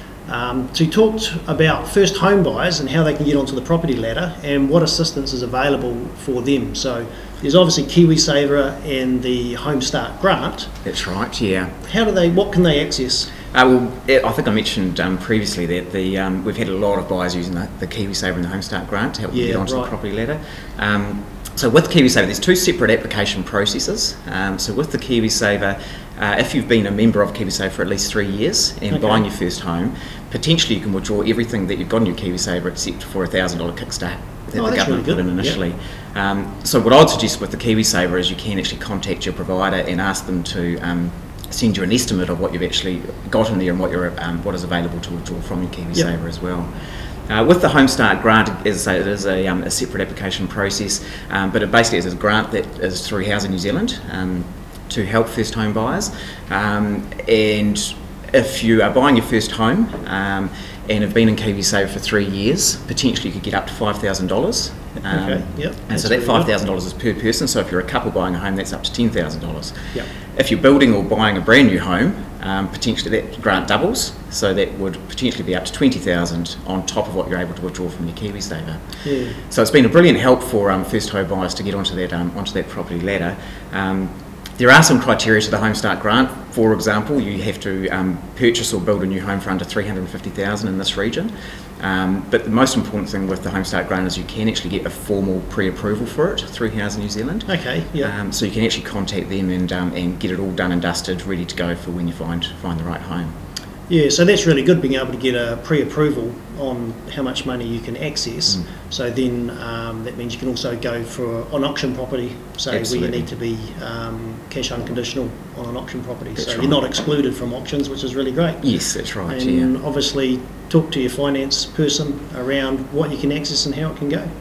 um, to talk about first home buyers and how they can get onto the property ladder and what assistance is available for them. So there's obviously KiwiSaver and the Home Start grant. That's right, yeah. How do they, what can they access? Uh, well, it, I think I mentioned um, previously that the um, we've had a lot of buyers using the, the KiwiSaver and the Home Start grant to help them get onto right. the property ladder. Um, so with KiwiSaver, there's two separate application processes. Um, so with the KiwiSaver, uh, if you've been a member of KiwiSaver for at least three years and Okay. buying your first home, potentially you can withdraw everything that you've got in your KiwiSaver except for a thousand dollar kickstart that Oh, the government really put in initially. Um, so what I'd suggest with the KiwiSaver is you can actually contact your provider and ask them to um, send you an estimate of what you've actually got in there and what you're, um, what is available to withdraw from your KiwiSaver as well. Uh, with the Home Start grant, as I say, it is a, um, a separate application process, um, but it basically is a grant that is through Housing New Zealand um, to help first home buyers. Um, and if you are buying your first home um, and have been in KiwiSaver for three years, potentially you could get up to $5,000. Um, Okay, yep, And that's so that five thousand dollars is per person. So if you're a couple buying a home, that's up to ten thousand dollars. Yep. If you're building or buying a brand new home, um, potentially that grant doubles. So that would potentially be up to twenty thousand on top of what you're able to withdraw from your KiwiSaver. Yeah. So it's been a brilliant help for um, first home buyers to get onto that um, onto that property ladder. There are some criteria to the Home Start grant. For example, you have to um, purchase or build a new home for under 350,000 in this region. Um, but the most important thing with the Home Start grant is you can actually get a formal pre-approval for it through Housing New Zealand. Okay, yeah. Um, so you can actually contact them and um, and get it all done and dusted, ready to go for when you find find the right home. Yeah, so that's really good being able to get a pre-approval on how much money you can access. Mm. So then um, that means you can also go for an auction property, say where you need to be um, cash unconditional on an auction property. That's so right. you're not excluded from auctions, which is really great. Yes, that's right. and yeah, obviously talk to your finance person around what you can access and how it can go.